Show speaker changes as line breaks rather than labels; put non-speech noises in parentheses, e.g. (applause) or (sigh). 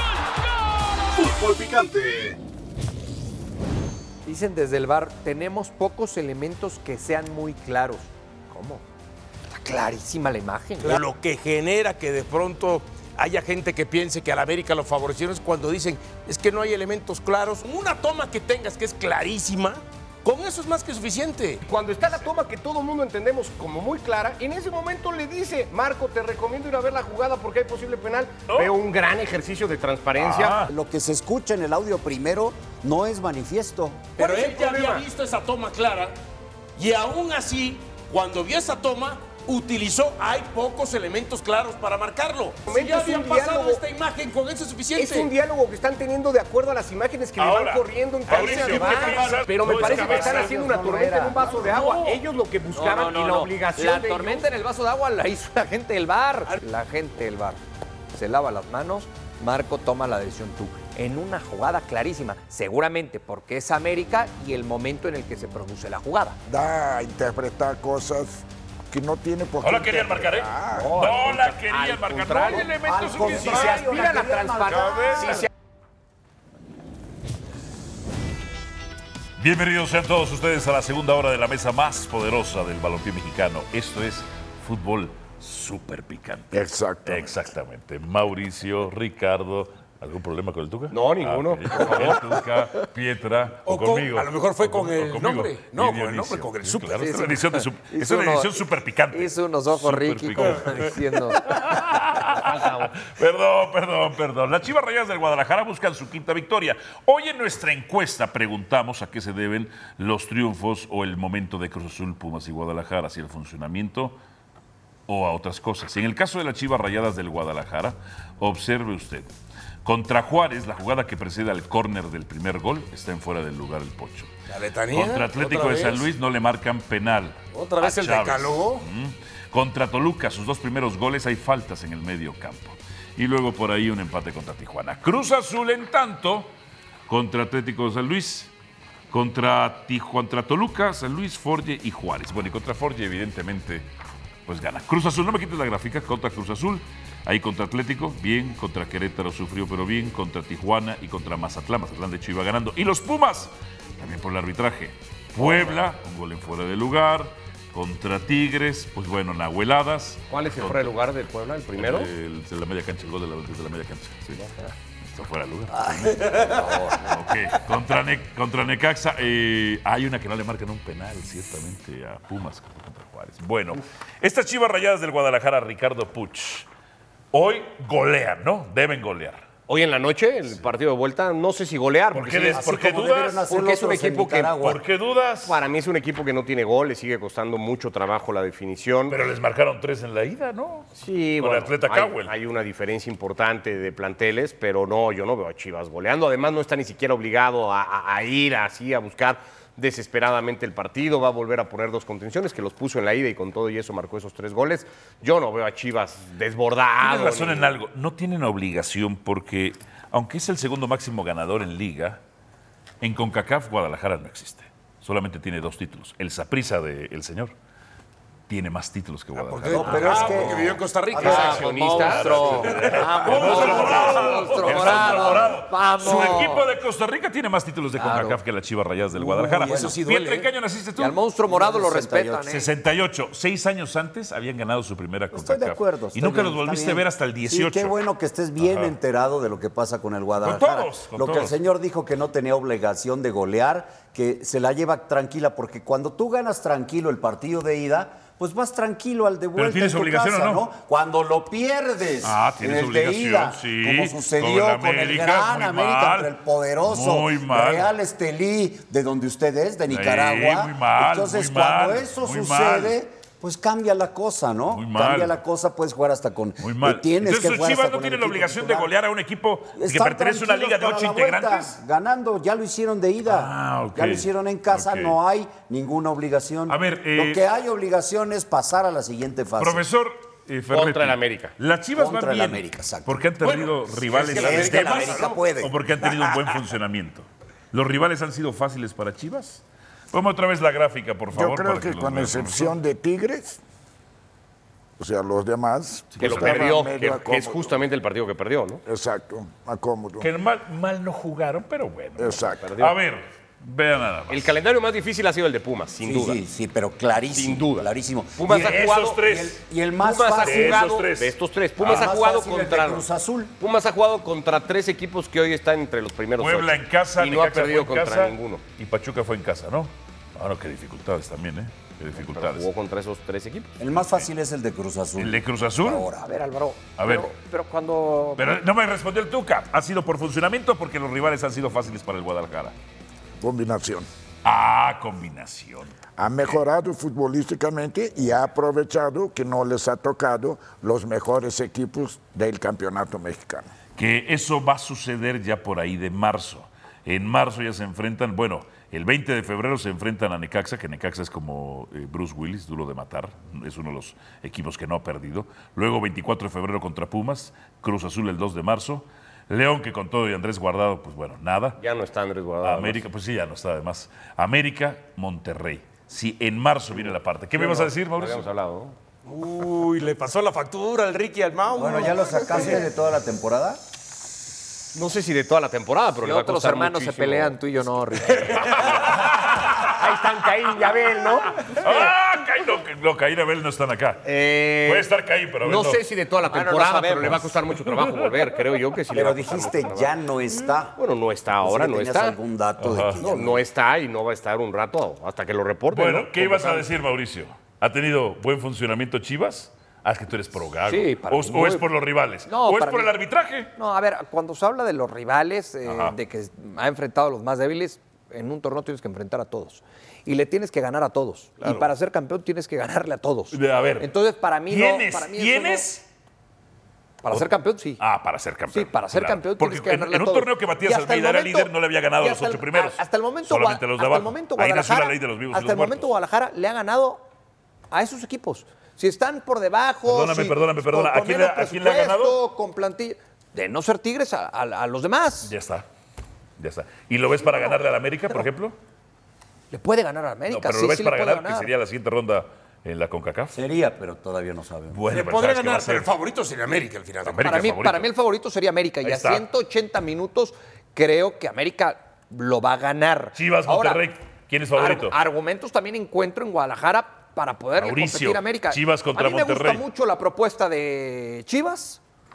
Fútbol Picante.
Dicen desde el bar, tenemos pocos elementos que sean muy claros. ¿Cómo? Está clarísima la imagen.
Lo que genera que de pronto haya gente que piense que al América lo favorecieron es cuando dicen es que no hay elementos claros. Una toma que tengas que es clarísima, con eso es más que suficiente.
Cuando está la toma que todo el mundo entendemos como muy clara, en ese momento le dice, Marco, te recomiendo ir a ver la jugada porque hay posible penal. Veo un gran ejercicio de
Ah.
Ah.
transparencia.
Lo que se escucha en el audio primero no es manifiesto.
Pero
¿Cuál es
él
el
ya
problema?
había visto esa toma clara y aún así, cuando vio esa toma, utilizó, hay pocos elementos claros para marcarlo. Si
Momento,
ya
es un
habían pasado este
diálogo.
esta imagen, con eso es suficiente.
Es un diálogo que están teniendo de acuerdo a las imágenes que le
Ahora,
van corriendo en
Mauricio,
cancha de
¿qué
bar.
piensas?
Pero me
No es
parece que
cabeza.
están haciendo una
No, no
tormenta en
era.
un vaso de agua. Ellos lo que buscaban y la obligación
La
de ellos-
tormenta en el vaso de agua la hizo la gente del bar. La gente del bar se lava las manos, Marco toma la decisión tú. En una jugada clarísima, seguramente porque es América y el momento en el que se produce la jugada.
da a interpretar cosas que no tiene por qué.
No la querían marcar, ¿eh?
Ah,
No, la querían marcar. No hay elementos
Si
suficientes.
se aspira a la transparencia, si se
Bienvenidos sean todos ustedes a la segunda hora de la mesa más poderosa del balompié mexicano. Esto es fútbol súper picante.
Exacto.
Exactamente. Mauricio, Ricardo, ¿algún problema con el Tuca? Ah,
No, ninguno.
ok. El Tuca, Pietra, o,
O con-
conmigo.
a lo mejor fue
O
con el
o
nombre.
Y
No, con el
Dionisio.
nombre, con el
Sí,
súper.
claro,
Sí,
es
sí.
una edición, de sup- es
Hizo
una
uno-
edición súper picante.
Hizo unos ojos
Súper
Ricky
picante.
como (laughs) diciendo.
Perdón, perdón, perdón. Las Chivas Rayas del Guadalajara buscan su quinta victoria. Hoy en nuestra encuesta preguntamos a qué se deben los triunfos o el momento de Cruz Azul, Pumas y Guadalajara, si el funcionamiento o a otras cosas. En el caso de las Chivas Rayadas del Guadalajara, observe usted. Contra Juárez, la jugada que precede al córner del primer gol está en fuera del lugar el Pocho.
La letanía.
Contra Atlético
otra
de San
vez.
Luis no le marcan penal.
Otra vez
a
el
Chávez.
decálogo.
Mm. Contra Toluca, sus dos primeros goles, hay faltas en el medio campo. Y luego por ahí un empate contra Tijuana. Cruz Azul, en tanto, contra Atlético de San Luis, contra, Tijuana, contra Toluca, San Luis, Forge y Juárez. Bueno, y contra Forge, evidentemente, pues gana. Cruz Azul, no me quites la gráfica, contra Cruz Azul. Ahí contra Atlético, bien, contra Querétaro sufrió, pero bien, contra Tijuana y contra Mazatlán. Mazatlán, de hecho, iba ganando. Y los Pumas, también por el arbitraje. Puebla, un gol en fuera de lugar. Contra Tigres, pues bueno, Nahueladas.
¿Cuál es el fuera de lugar del Puebla? ¿El primero?
El de la media cancha, el gol de la, desde la media cancha. Sí. Está fuera de lugar. Ok, Contra, Ne- contra Necaxa, eh, hay una que no le marcan un penal, ciertamente, a Pumas creo que contra Juárez. Bueno, estas chivas rayadas del Guadalajara, Ricardo Puch, hoy golean, ¿no? Deben golear.
Hoy en la noche, el partido de vuelta, no sé si golear.
¿Por
porque
qué,
sí-
des- por qué dudas?
hacerlo
porque es un
otros en
equipo que-
Nicaragua.
¿Por qué dudas?
Para mí es un equipo que no tiene goles, sigue costando mucho trabajo la definición.
Pero les marcaron tres en la ida, ¿no?
sí,
con el atleta
hay,
Cowell.
hay una diferencia importante de planteles, pero no, yo no veo a Chivas goleando. Además, no está ni siquiera obligado a, a- a ir así a buscar desesperadamente el partido. Va a volver a poner dos contenciones que los puso en la ida y con todo y eso marcó esos tres goles. Yo no veo a Chivas desbordado.
Tienes razón
ni-
en algo. No tienen obligación porque, aunque es el segundo máximo ganador en liga, en CONCACAF Guadalajara no existe. Solamente tiene dos títulos. El Saprisa del señor tiene más títulos que Guadalajara.
No, pero es
Ah, pues,
que-
porque vivió en Costa Rica.
Ah,
Exacto.
accionista.
Monstruo.
El monstruo morado.
Monstruo
El monstruo
morado.
morado.
Vamos.
Su equipo de Costa Rica tiene más títulos de CONCACAF que las Chivas Rayadas del Guadalajara.
eso sí duele,
Mientras, ¿en qué
¿eh?
año naciste tú?
Y al monstruo morado lo
68.
respetan, ¿eh?
68. Seis años antes habían ganado su primera CONCACAF.
Estoy de acuerdo.
Y
está
nunca
bien,
los
está
volviste a
bien.
ver hasta el 18.
Sí, qué bueno que estés bien enterado de lo que pasa con el Guadalajara.
Con todos, con
lo que el
todos.
señor dijo que no tenía obligación de golear, que se la lleva tranquila, porque cuando tú ganas tranquilo el partido de ida, pues vas tranquilo al de vuelta.
tienes
en tu
obligación o
casa,
no?
Cuando lo pierdes
Ah,
en
tienes
el de
obligación,
ida,
sí.
como sucedió
Con
con
el
el,
América,
gran
muy
América
mal,
contra el poderoso
muy mal.
Real Estelí, de donde usted es, de Nicaragua.
muy mal,
Entonces,
muy mal,
cuando eso
muy mal.
sucede, pues cambia la cosa, ¿no?
Muy mal.
Cambia la cosa, puedes jugar hasta con
Muy mal.
eh, Tienes
Entonces,
que
sus
jugar
Chivas
hasta
no
con el
tienen la
equipo
obligación de
titular.
golear a un equipo que
Están
pertenece a una liga de
tranquilos
ocho
para la vuelta,
integrantes.
ganando, ya lo hicieron de ida.
Ah, ok,
Ya lo hicieron en casa,
ok.
no hay ninguna obligación.
A ver, eh,
lo que hay obligación es pasar a la siguiente fase.
Profesor eh, Ferretti,
Contra el América.
Las Chivas
Contra
van
el
bien.
América, exacto.
Porque han tenido rivales
es que el América- el
temas,
América puede. (laughs)
o porque han tenido un buen funcionamiento. Los rivales han sido fáciles para Chivas. Ponme otra vez la gráfica, por favor.
Yo creo
para
que
los
con
veamos.
excepción de Tigres, o sea, los demás.
Que lo
estaban
perdió,
medio
que, que es
acómodos.
justamente el partido que perdió, ¿no?
Exacto, acómodo.
Que mal, mal no jugaron, pero bueno.
Exacto.
A ver, vean nada más.
El calendario más difícil ha sido el de Pumas,
sí,
sin duda.
sí, sí, pero clarísimo.
Sin duda.
Clarísimo.
Pumas
Y-
ha
esos
jugado.
tres.
y el más
Pumas
fácil-
ha
De
jugado
esos tres.
de estos tres.
Ah,
Pumas ha
más
jugado
fácil el de
contra
Cruz Azul.
Pumas ha jugado contra tres equipos que hoy están entre los primeros.
Puebla
ocho.
en casa,
y no ha
Necaxa fue
perdido
en
contra
casa,
ninguno.
Y Pachuca fue en casa, ¿no? Ahora, qué dificultades también, ¿eh? Qué
Pero
dificultades.
jugó contra esos tres equipos.
El más fácil es el de Cruz Azul.
El de Cruz Azul.
Ahora,
A ver, Álvaro.
A ver.
Pero, pero cuando.
Pero no me respondió el Tuca. Ha sido por funcionamiento o porque los rivales han sido fáciles para el Guadalajara.
Combinación.
Ah, combinación.
Ha mejorado futbolísticamente y ha aprovechado que no les ha tocado los mejores equipos del campeonato mexicano.
que eso va a suceder ya por ahí de marzo. En marzo ya se enfrentan, bueno, el 20 de febrero se enfrentan a Necaxa, que Necaxa es como eh, Bruce Willis, duro de matar, es uno de los equipos que no ha perdido. Luego 24 de febrero contra Pumas, Cruz Azul el 2 de marzo, León que con todo y Andrés Guardado, pues bueno, nada.
Ya no está Andrés Guardado.
América, pues sí, ya no está además. América, Monterrey. Si en marzo viene la parte. ¿Qué me ibas a decir,
Lo habíamos
Mauricio?
hablado, ¿no?
Uy, le pasó la factura al Ricky y al Mau.
Bueno, ¿ya lo sacaste de toda la temporada?
No sé si de toda la temporada, pero
Si
le va a
otros
costar
hermanos se
muchísimo.
pelean, tú y yo
(laughs)
no, Ricky. Ahí están Caín y Abel, ¿no?
¡Ah! Caín, no, no, Caín y Abel no están acá.
Eh,
Puede estar Caín, pero Abel
Ah, No sé si de
Ah,
toda la
Bueno, no
temporada, pero
sabemos.
le va a costar mucho trabajo volver, creo yo que sí. le va
Pero
a costar mucho
dijiste,
trabajo. Mm,
ya no está.
Bueno, no está
Pensé
ahora,
que
no
tenías
está.
algún dato de que ya
No, no está y no va a estar un rato hasta que lo reporten.
Bueno,
¿no?
¿qué ibas a decir, Mauricio? ¿Ha tenido buen funcionamiento Chivas? Ah, es que tú eres pro gago.
Sí, para
o,
mí
o
muy-
es por los rivales.
No,
o es
para
por
mí-
el arbitraje.
No, a ver, cuando se habla de los rivales, eh,
Ajá.
de que ha enfrentado a los más débiles, en un torneo tienes que enfrentar a todos. Y le tienes que ganar a todos. Y para ser campeón tienes que ganarle a todos.
De- a ver.
Entonces, para mí
¿Tienes?
no. Para mí eso
¿Tienes?
no- para ser campeón, sí.
Ah, para ser campeón.
Sí, para ser
Claro.
campeón
Porque
tienes que
en,
ganarle
en
a
un
todos.
torneo que
Y
Matías
hasta el
Almeida era
momento-
líder, no le había ganado
y
a los
hasta el- ah,
ocho primeros.
a- Hasta el momento,
Solamente a
Gua-
los de
hasta
abajo.
el momento
Ahí nació la
Guadalajara-
ley de los vivos y
Hasta
los
el momento
muertos.
Guadalajara le ha ganado a esos equipos. Si están por debajo.
Perdóname,
si-
perdóname,
con-
perdóname.
con
¿A quién le-
menos
a quién le ha ganado?
presupuesto, Con plantilla. De no ser Tigres a, a- a los demás.
Ya está. Ya está. ¿Y lo ves para ganarle al América, por ejemplo?
Le puede ganar a
No,
América.
pero
sí,
lo ves
sí
para
le puede
ganar,
ganar.
que sería la siguiente ronda en la CONCACAF.
Sería, pero todavía no sabemos.
Bueno,
Le
pero
podrá
¿sabes qué va a
ganar,
ser?
pero el favorito sería América al final.
América
para, mí,
favorito.
para mí el favorito sería América.
Ahí
y a
está.
180 minutos creo que América lo va a ganar.
Chivas,
Ahora,
Monterrey. ¿Quién es favorito?
ar- argumentos también encuentro en Guadalajara para poder
Mauricio,
competir a América.
Chivas contra
a mí Me
Monterrey.
gusta mucho la propuesta de Chivas.